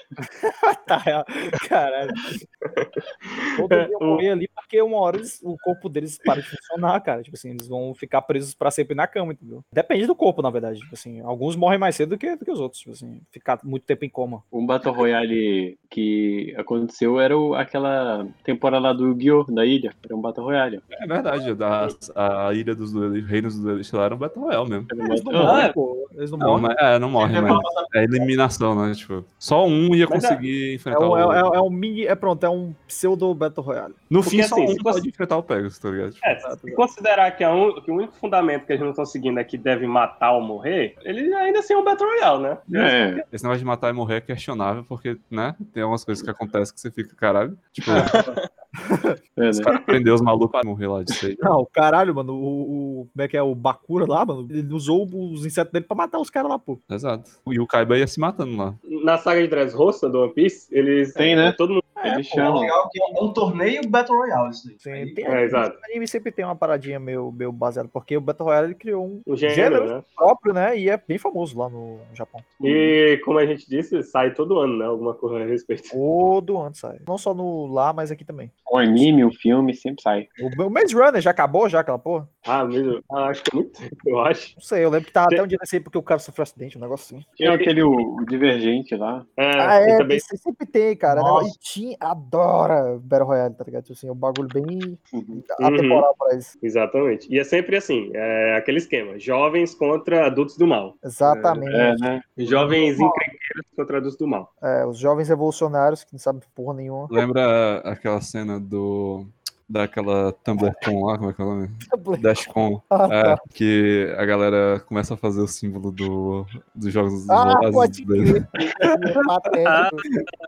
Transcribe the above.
tá, caralho. Todos iam o- morrer ali porque uma hora eles- o corpo deles para de funcionar, cara. Tipo assim, eles vão ficar presos pra sempre na cama, entendeu? Depende do corpo, na verdade. Tipo assim, alguns morrem mais cedo do que, do que os outros, tipo assim, ficar muito tempo em coma. Um Battle Royale que aconteceu era o- aquela temporada lá do Guiô, da ilha. Era um Battle Royale. É verdade, a, a ilha dos duelistas, reinos dos duelistas lá era um Battle Royale mesmo. Era um Eles não Battle Royale. morrem, pô. Eles não Não, morrem. mas, é, não morre, Até mas pra passar- é eliminação, né? Tipo, só um ia Mas é- conseguir É enfrentar um, o é, outro. é- é um mini. É pronto, é um pseudo Battle Royale. No Porque, fim, só assim, um se fosse- pode enfrentar o Pegasus, tá ligado? Tipo, É, se considerar que, a un- que o único fundamento que eles não estão seguindo é que deve matar ou morrer, ele ainda assim é um Battle Royale, né? É, Esse negócio de matar e morrer é questionável, porque, né? Tem algumas coisas que acontecem que você fica, caralho. Tipo, é, né? os caras prenderam os malucos a morrer lá de seio. Não, caralho, mano, o, o- Como é que é? O Bakura lá, mano, ele usou os insetos dele pra matar os caras lá, pô. Exato. E o Kaiba ia se matando lá. Na saga de Dressrosa do One Piece, eles... Tem, né? Todo mundo... Eles Pô, é chamam. legal que é um torneio Battle Royale isso daí. Sim, Aí, assim, tem, É, exato. O anime sempre tem uma paradinha meio, meio baseada, porque o Battle Royale ele criou um O gênero, Gênero. né? próprio, né? E é bem famoso lá no Japão. E, como a gente disse, sai todo ano, né? Alguma coisa a respeito. Todo ano sai. Não só no lá, mas aqui também. Um anime, um filme, sempre sai. O, o Maze Runner já acabou, já aquela porra? Ah, mesmo. Ah, acho que é muito tempo, eu acho. Não sei, eu lembro que tava Tem- até um dia desse aí porque o cara sofreu um acidente, um negócio assim. Tinha aquele o, o Divergente lá. É, ah, eu é, também... tem- sempre tem, cara. Nossa. Né? E Tim adora Battle Royale, tá ligado? Tipo Assim, é um bagulho bem Uhum. atemporal pra eles. Exatamente. E é sempre assim, é aquele esquema. Jovens contra adultos do mal. Exatamente. É, né? Jovens encrenqueiros contra adultos do mal. É, os jovens revolucionários que não sabem porra nenhuma. Lembra aquela cena do. Daquela TumblrCon lá, como é que é o nome? Dashcon. Ah, É, tá. que a galera começa a fazer o símbolo do, dos jogos Ah, vorazes pode dele. crer. Patético.